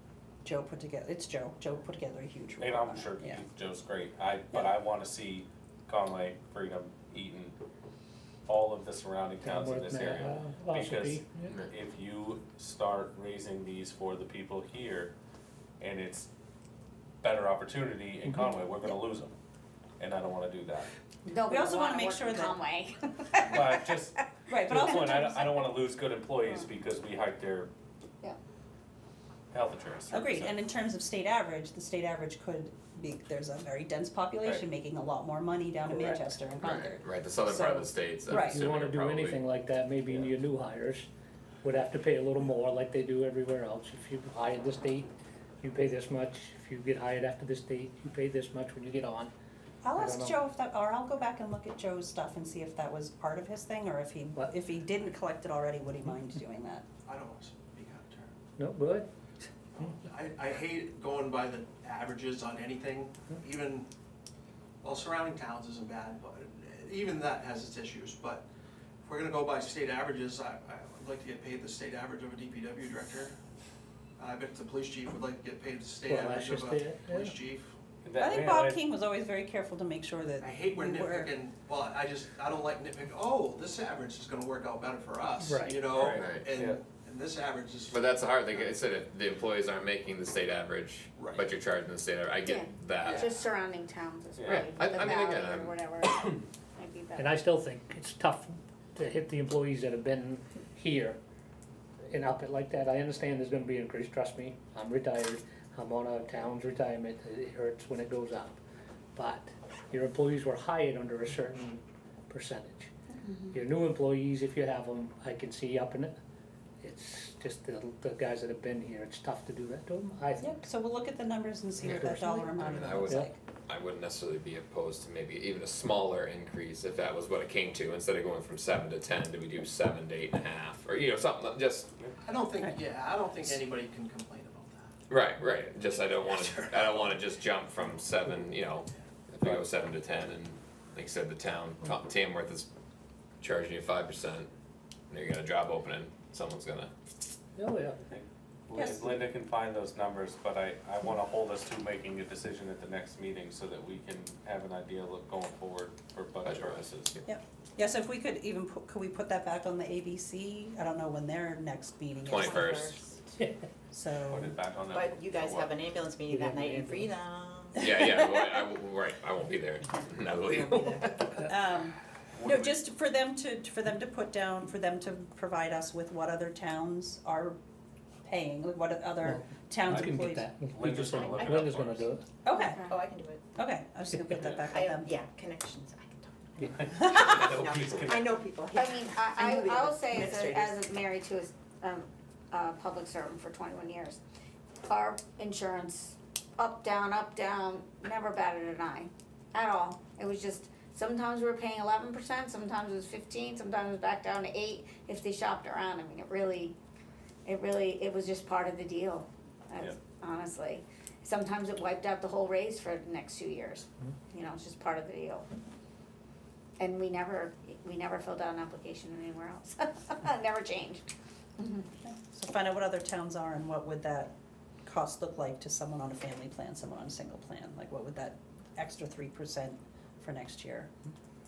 Joe put together, it's Joe, Joe put together a huge report And on I'm it, sure yeah. Joe's great, I, but I wanna see Conway, Freedom, Eaton, all of the surrounding towns in this uh, area. because- If you start raising these for the people here, and it's better opportunity in Mhm. Conway, we're gonna lose them, and I don't wanna do that. No, We we also don't wanna wanna make work sure in that- Conway. But just, Right, To but the also point, I in don't, terms, I don't wanna lose good employees because we hiked their Yeah. health insurance. three agreed, percent. and in terms of state average, the state average could be, there's a very dense population making a lot more money down in Correct. Manchester and Right, Concord. right, the southern part of the So- states, I'm right. If you assuming wanna are do probably- anything like that, maybe Yeah. your new hires would have to pay a little more like they do everywhere else. If you hire this date, you pay this much. If you get hired after this date, you pay this much when you get on. I'll I ask don't Joe if that, or I'll go back and look at Joe's stuff and see if that was part of his thing, or if he, What? if he didn't collect it already, would he mind doing that? I don't want to speak out of No, good? turn. Hmm. I, I hate going by the averages on anything, Hmm. even, well, surrounding towns isn't bad, but even that has its issues, but if we're gonna go by state averages, I, I would like to get paid the state average of a DPW director. I bet the police chief would like to get paid the state Well, average that's of just a it, police yeah. chief. I That- think yeah, Bob that- King was always very careful to make sure that I hate when we were- nitpicking, well, I just, I don't like nitpicking, oh, this average is gonna work out better for us, Right. you know? Right, right, And, yeah. and this average is. But that's hard, like I said, if the employees aren't making the state average, Right. but you're charging the state average, I Yeah. get that. Just surrounding towns is Yeah. probably I- the I mean, again, valley or I'm- whatever, might be better. And I still think it's tough to hit the employees that have been here and up it like that. I understand there's gonna be an increase, trust me, I'm retired, I'm on a town's retirement, it hurts when it goes up. But your employees were hired under a certain percentage. Mm-hmm. Your new employees, if you have them, I can see up in it. It's just the, the guys that have been here, it's tough to do that to them, I think. Yep, so we'll look at the numbers and see what that Personally, dollar I amount mean, I looks would- like. I wouldn't necessarily be opposed to maybe even a smaller increase if that was what it came to, instead of going from seven to ten, do we do seven to eight and a half, or, you know, something, like- just, I don't think, Right. yeah, I don't think anybody can complain about that. right, right, just I don't wanna, I don't wanna just jump from seven, you know, if we go seven to ten, and like I said, the town, Tom- Tamworth is charging you five percent, and you're gonna job opening, someone's gonna, Oh, yeah. Yes. Linda can find those numbers, but I, I wanna hold us to making a decision at the next meeting so that we can have an idea look going forward for budget Budget. purposes. Yes, if we could even, put could we put that back on the ABC? I don't know when their next meeting is. 21st. So, Put it back on that. But you guys for what? have an ambulance meeting We that have an night in Freedom. ambulance. Oh, yeah, yeah, well, I, I will- right, I won't be there, no, leave. um, What no, do we- just for them to, for them to put down, for them to provide us with what other towns are paying, like what other towns I can employees. get that. Linda's gonna look it up Linda's for gonna us. do it. Okay, Oh, I can do it. okay, I was just gonna put that back I on them. have, yeah, connections, I can talk. I know No. he's gonna- I know people. I mean, I, know the I, I will say as a, administrators. as a married to a, s- um, a public servant for twenty-one years, our insurance, up, down, up, down, never batted an eye, at all. It was just, sometimes we were paying eleven percent, sometimes it was fifteen, sometimes it was back down to eight, if they shopped around, I mean, it really, it really, it was just part of the deal, that's, honestly. Sometimes it wiped out the whole raise for the next two years, you know, it's just part of the deal. And we never, we never filled out an application anywhere else. Never changed. So find out what other towns are and what would that cost look like to someone on a family plan, someone on a single plan? Like what would that extra three percent for next year,